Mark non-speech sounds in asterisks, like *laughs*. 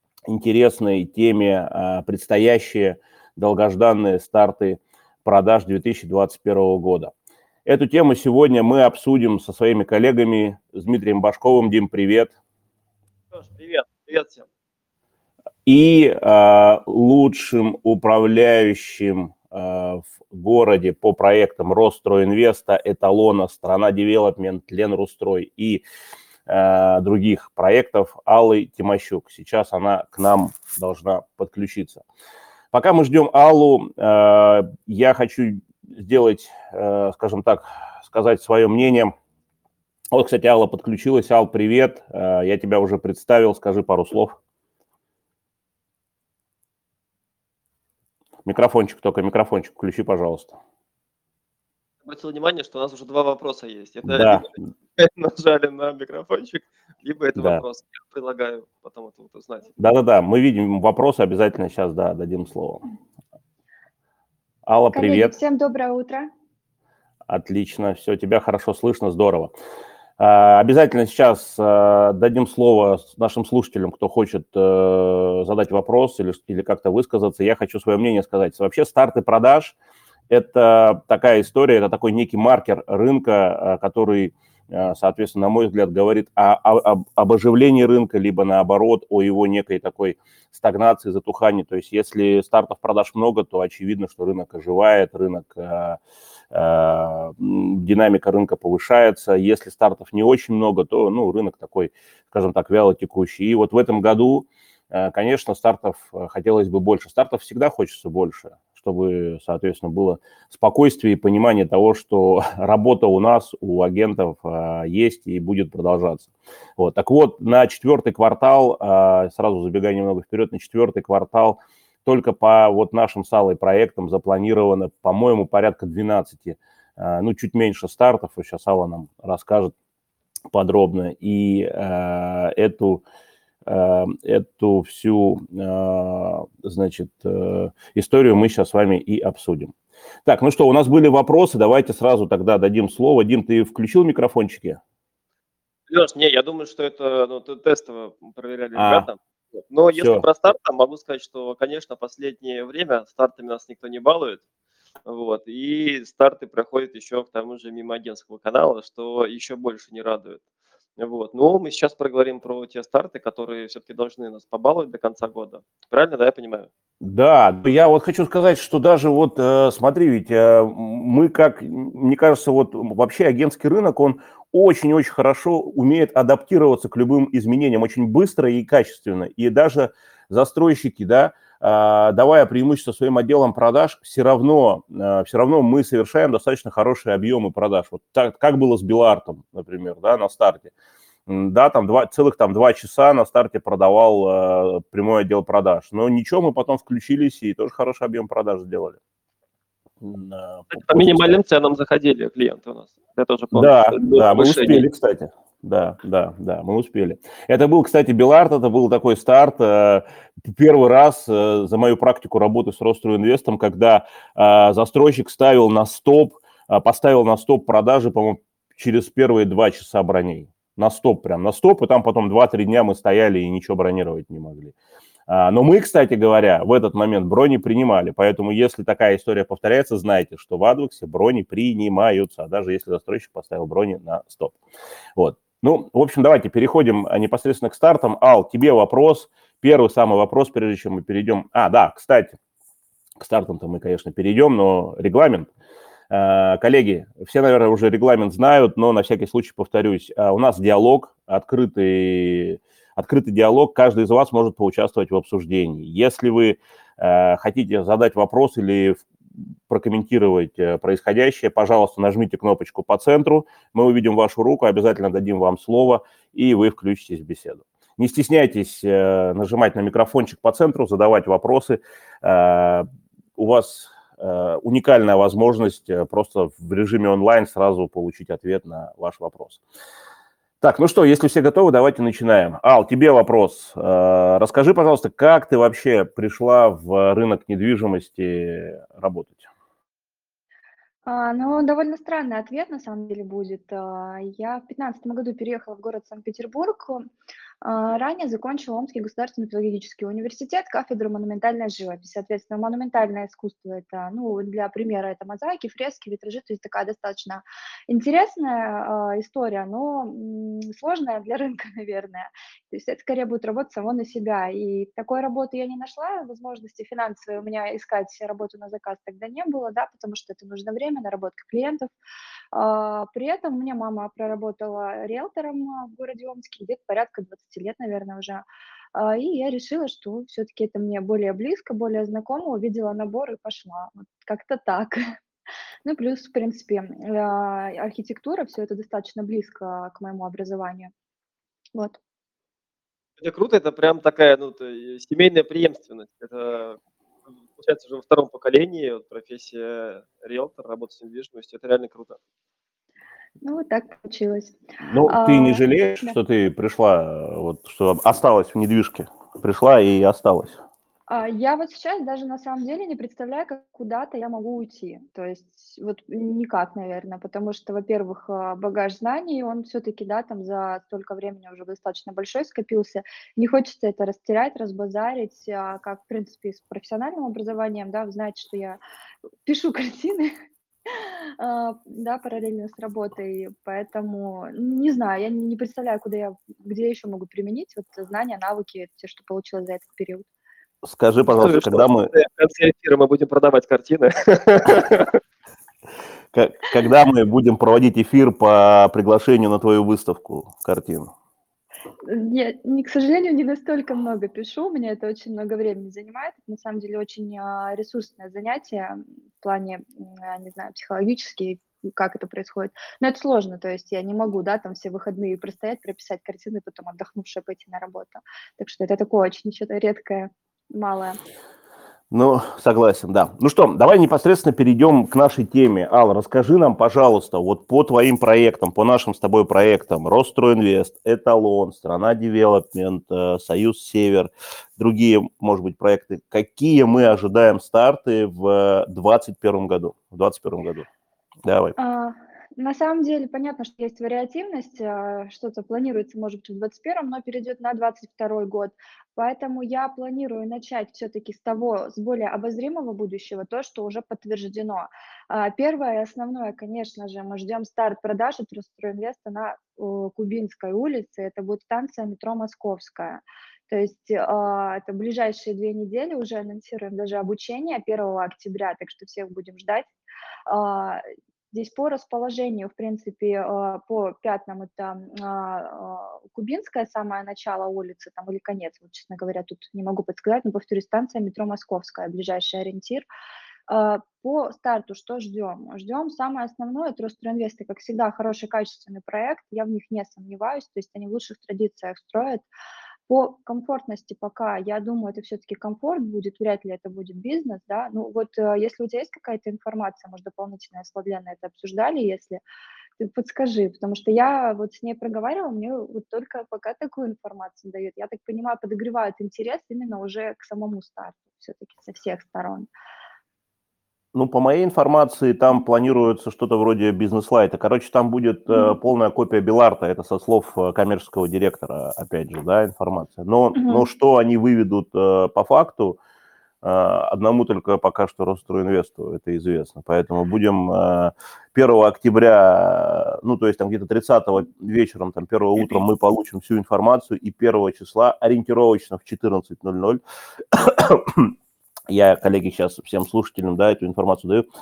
интересной теме а, предстоящие долгожданные старты продаж 2021 года. Эту тему сегодня мы обсудим со своими коллегами с Дмитрием Башковым. Дим, привет. Привет, привет всем и э, лучшим управляющим э, в городе по проектам Росстроинвеста, Эталона, Страна Девелопмент, Ленрустрой и э, других проектов Аллы Тимощук. Сейчас она к нам должна подключиться. Пока мы ждем Аллу, я хочу сделать, скажем так, сказать свое мнение. Вот, кстати, Алла подключилась. Ал, привет. Я тебя уже представил. Скажи пару слов. Микрофончик только, микрофончик включи, пожалуйста. Обратил внимание, что у нас уже два вопроса есть. Это да. нажали на микрофончик, либо это да. вопрос. Я предлагаю потом это вот узнать. Да-да-да, мы видим вопросы, обязательно сейчас, да, дадим слово. Алла, Коллеги, привет. Всем доброе утро. Отлично, все, тебя хорошо слышно, здорово. А, обязательно сейчас а, дадим слово нашим слушателям, кто хочет э, задать вопрос или, или как-то высказаться. Я хочу свое мнение сказать. Вообще старты продаж – это такая история, это такой некий маркер рынка, а, который, соответственно, на мой взгляд, говорит о, о, об оживлении рынка, либо наоборот, о его некой такой стагнации, затухании. То есть если стартов продаж много, то очевидно, что рынок оживает, рынок динамика рынка повышается. Если стартов не очень много, то ну, рынок такой, скажем так, вяло текущий. И вот в этом году, э, конечно, стартов э, хотелось бы больше. Стартов всегда хочется больше, чтобы, соответственно, было спокойствие и понимание того, что *laughs* работа у нас, у агентов есть и будет продолжаться. Вот. Так вот, на четвертый квартал, сразу забегая немного вперед, на четвертый квартал – только по вот нашим с Аллой проектам запланировано, по-моему, порядка 12, а, ну, чуть меньше стартов, и сейчас Алла нам расскажет подробно, и э, эту, э, эту всю, э, значит, э, историю мы сейчас с вами и обсудим. Так, ну что, у нас были вопросы, давайте сразу тогда дадим слово. Дим, ты включил микрофончики? Леш, не, я думаю, что это ну, тестово проверяли а, ребята. Но если про старт, могу сказать, что, конечно, последнее время стартами нас никто не балует. Вот, и старты проходят еще к тому же мимо агентского канала, что еще больше не радует. Вот. Но мы сейчас проговорим про те старты, которые все-таки должны нас побаловать до конца года. Правильно, да, я понимаю? Да, я вот хочу сказать, что даже вот, э, смотри, ведь э, мы как, мне кажется, вот вообще агентский рынок, он очень-очень хорошо умеет адаптироваться к любым изменениям очень быстро и качественно. И даже застройщики, да, а, давая преимущество своим отделам продаж, все равно, э, все равно мы совершаем достаточно хорошие объемы продаж. Вот так, как было с Белартом, например, да, на старте да, там два, целых там два часа на старте продавал э, прямой отдел продаж. Но ничего, мы потом включились и тоже хороший объем продаж сделали. По минимальным ценам заходили клиенты у нас. Я тоже помню. Да, да, мы успели, кстати. Да, да, да, мы успели. Это был, кстати, Белард, это был такой старт. Э, первый раз э, за мою практику работы с Ростройинвестом, когда э, застройщик ставил на стоп, поставил на стоп продажи, по-моему, через первые два часа броней на стоп, прям на стоп, и там потом 2-3 дня мы стояли и ничего бронировать не могли. А, но мы, кстати говоря, в этот момент брони принимали, поэтому если такая история повторяется, знайте, что в Адвоксе брони принимаются, даже если застройщик поставил брони на стоп. Вот. Ну, в общем, давайте переходим а, непосредственно к стартам. Ал, тебе вопрос. Первый самый вопрос, прежде чем мы перейдем. А, да, кстати, к стартам-то мы, конечно, перейдем, но регламент – Э, коллеги, все, наверное, уже регламент знают, но на всякий случай повторюсь. У нас диалог, открытый, открытый диалог, каждый из вас может поучаствовать в обсуждении. Если вы э, хотите задать вопрос или прокомментировать происходящее, пожалуйста, нажмите кнопочку по центру, мы увидим вашу руку, обязательно дадим вам слово, и вы включитесь в беседу. Не стесняйтесь нажимать на микрофончик по центру, задавать вопросы. У вас Э, уникальная возможность э, просто в режиме онлайн сразу получить ответ на ваш вопрос. Так, ну что, если все готовы, давайте начинаем. Ал, тебе вопрос. Э, расскажи, пожалуйста, как ты вообще пришла в рынок недвижимости работать? А, ну, довольно странный ответ на самом деле будет. А, я в 2015 году переехала в город Санкт-Петербург. А, ранее закончила Омский государственный педагогический университет, кафедру монументальной живописи. Соответственно, монументальное искусство это, ну, для примера, это мозаики, фрески, витражи, то есть такая достаточно интересная э, история, но сложная для рынка, *laughs* наверное. То есть это скорее будет работа само на себя. И такой работы я не нашла, возможности финансовые у меня искать работу на заказ тогда не было, да, потому что это нужно время, наработка клиентов. А, при этом у меня мама проработала риэлтором в городе Омске где-то порядка 20 лет, наверное, уже. А, и я решила, что все-таки это мне более близко, более знакомо, увидела набор и пошла. Вот как-то так. *laughs* Ну, плюс, в принципе, а, архитектура, все это достаточно близко к моему образованию. Вот. Это круто, это прям такая, ну, семейная преемственность. Это получается, уже во втором поколении вот, профессия риэлтор, работа с недвижимостью, это реально круто. Ну, вот так получилось. Ну, а, ты не жалеешь, да. что ты пришла, вот, что осталась в недвижке? Пришла и осталась. А, я вот сейчас даже на самом деле не представляю, как куда-то я могу уйти. То есть вот никак, наверное, потому что, во-первых, а, багаж знаний, он все-таки, да, там за столько времени уже достаточно большой скопился. Не хочется это растерять, разбазарить, а как, в принципе, с профессиональным образованием, да, вы знаете, что я пишу *laughs* картины, да, параллельно с работой, поэтому не знаю, я не представляю, куда я, где еще могу применить вот знания, навыки, те, что получилось за этот период. Скажи, пожалуйста, когда мы... В конце эфира мы будем продавать картины. *laughs* Когда мы будем проводить эфир по приглашению на твою выставку картин? Я, не, к сожалению, не настолько много пишу, у меня это очень много времени занимает. Это, на самом деле, очень а, ресурсное занятие в плане, не знаю, психологически, как это происходит. Но это сложно, то есть я не могу, да, там все выходные простоять, прописать картины, потом отдохнувшая пойти на работу. Так что это такое очень что-то редкое малая. Ну, согласен, да. Ну что, давай непосредственно перейдем к нашей теме. Алла, расскажи нам, пожалуйста, вот по твоим проектам, по нашим с тобой проектам, Росстроинвест, Эталон, Страна Девелопмент, э, Союз Север, другие, может быть, проекты, какие мы ожидаем старты в 2021 году? В 2021 году. Давай. А, на самом деле, понятно, что есть вариативность, а, что-то планируется, может быть, в 2021, но перейдет на 2022 год. Поэтому я планирую начать все-таки с того, с более обозримого будущего, то, что уже подтверждено. А, первое и основное, конечно же, мы ждем старт продаж от Росстроинвеста на Кубинской улице. Это будет станция метро Московская. То есть а, это ближайшие две недели уже анонсируем даже обучение 1 октября, так что всех будем ждать. Здесь по расположению, в принципе, а, по пятнам это а, а, Кубинское самое начало улицы, там или конец, вот, честно говоря, тут не могу подсказать, но, повторюсь, станция метро Московская, ближайший ориентир. По старту что ждем? Ждем самое основное, это Ростринвесты, как всегда, хороший качественный проект, я в них не сомневаюсь, то есть они в лучших традициях строят. По комфортности пока, я думаю, это все-таки комфорт будет, вряд ли это будет бизнес, да. Ну вот э, если у тебя есть какая-то информация, может, дополнительная, с Владленой это обсуждали, если ты подскажи, потому что я вот с ней проговаривала, мне вот только пока такую информацию дают. Я так понимаю, подогревают интерес именно уже к самому старту все-таки со всех сторон. Ну, по моей информации, там планируется что-то вроде бизнес-лайта. Короче, там будет mm-hmm. полная копия Беларта, это со слов э, коммерческого директора, опять же, да, информация. Но, mm-hmm. но что они выведут э, по факту, э, одному только пока что Ростройинвесту это известно. Поэтому будем э, 1 октября, ну, то есть там где-то 30 вечером, там 1 утром мы получим всю информацию, и 1 числа ориентировочно в 14.00 я, коллеги, сейчас всем слушателям да, эту информацию даю,